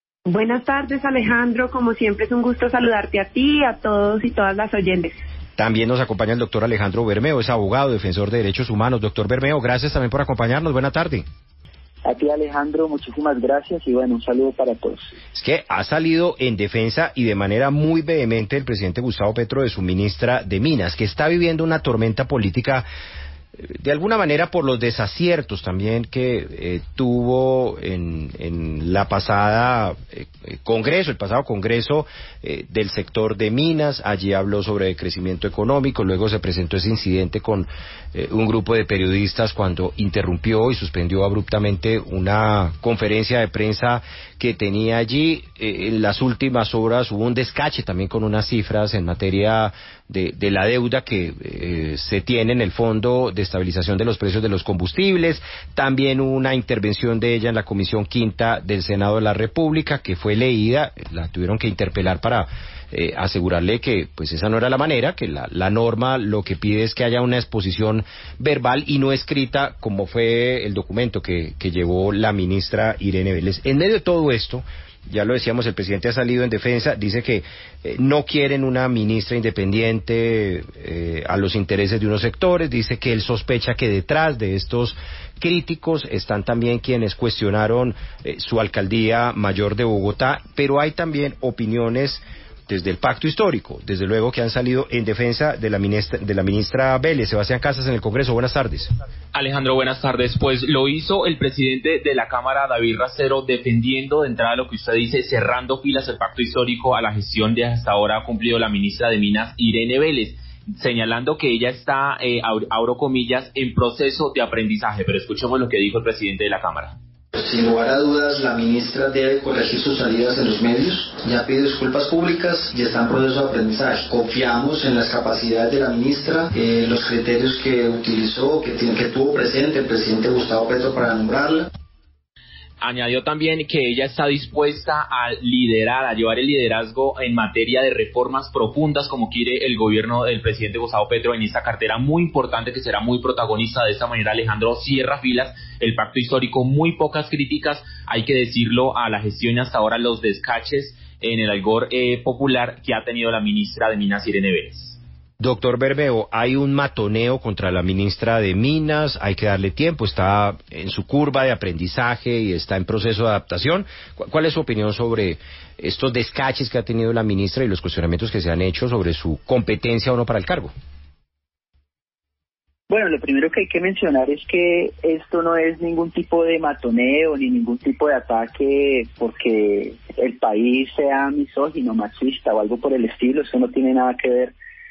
Buenas tardes Alejandro, como siempre es un gusto saludarte a ti, a todos y todas las oyentes. También nos acompaña el doctor Alejandro Bermeo, es abogado, defensor de derechos humanos. Doctor Bermeo, gracias también por acompañarnos, buena tarde. A ti Alejandro, muchísimas gracias y bueno, un saludo para todos. Es que ha salido en defensa y de manera muy vehemente el presidente Gustavo Petro de su ministra de Minas, que está viviendo una tormenta política de alguna manera por los desaciertos también que eh, tuvo en, en, la pasada eh, congreso, el pasado congreso eh, del sector de minas, allí habló sobre crecimiento económico, luego se presentó ese incidente con un grupo de periodistas cuando interrumpió y suspendió abruptamente una conferencia de prensa que tenía allí. en las últimas horas hubo un descache también con unas cifras en materia de, de la deuda que se tiene en el fondo de estabilización de los precios de los combustibles, también una intervención de ella en la Comisión Quinta del Senado de la República, que fue leída, la tuvieron que interpelar para eh, asegurarle que pues esa no era la manera, que la, la, norma lo que pide es que haya una exposición verbal y no escrita como fue el documento que, que llevó la ministra Irene Vélez. En medio de todo esto, ya lo decíamos, el presidente ha salido en defensa, dice que eh, no quieren una ministra independiente eh, a los intereses de unos sectores, dice que él sospecha que detrás de estos críticos están también quienes cuestionaron eh, su alcaldía mayor de Bogotá, pero hay también opiniones desde el pacto histórico, desde luego que han salido en defensa de la ministra, de la ministra Vélez. Sebastián Casas en el Congreso. Buenas tardes. Alejandro, buenas tardes. Pues lo hizo el presidente de la Cámara, David Racero, defendiendo de entrada lo que usted dice, cerrando filas el pacto histórico a la gestión de hasta ahora ha cumplido la ministra de Minas, Irene Vélez señalando que ella está, eh, abro comillas, en proceso de aprendizaje. Pero escuchemos lo que dijo el presidente de la Cámara. Sin lugar a dudas, la ministra debe corregir sus salidas en los medios. Ya pide disculpas públicas y está en proceso de aprendizaje. Confiamos en las capacidades de la ministra, eh, los criterios que utilizó, que, que tuvo presente el presidente Gustavo Petro para nombrarla. Añadió también que ella está dispuesta a liderar, a llevar el liderazgo en materia de reformas profundas como quiere el gobierno del presidente Gustavo Petro en esta cartera muy importante que será muy protagonista. De esta manera Alejandro cierra filas, el pacto histórico, muy pocas críticas, hay que decirlo, a la gestión y hasta ahora los descaches en el algor eh, popular que ha tenido la ministra de Minas Irene Vélez. Doctor Berbeo, hay un matoneo contra la ministra de Minas, hay que darle tiempo, está en su curva de aprendizaje y está en proceso de adaptación. ¿Cuál es su opinión sobre estos descaches que ha tenido la ministra y los cuestionamientos que se han hecho sobre su competencia o no para el cargo? Bueno, lo primero que hay que mencionar es que esto no es ningún tipo de matoneo ni ningún tipo de ataque porque el país sea misógino, machista o algo por el estilo, eso no tiene nada que ver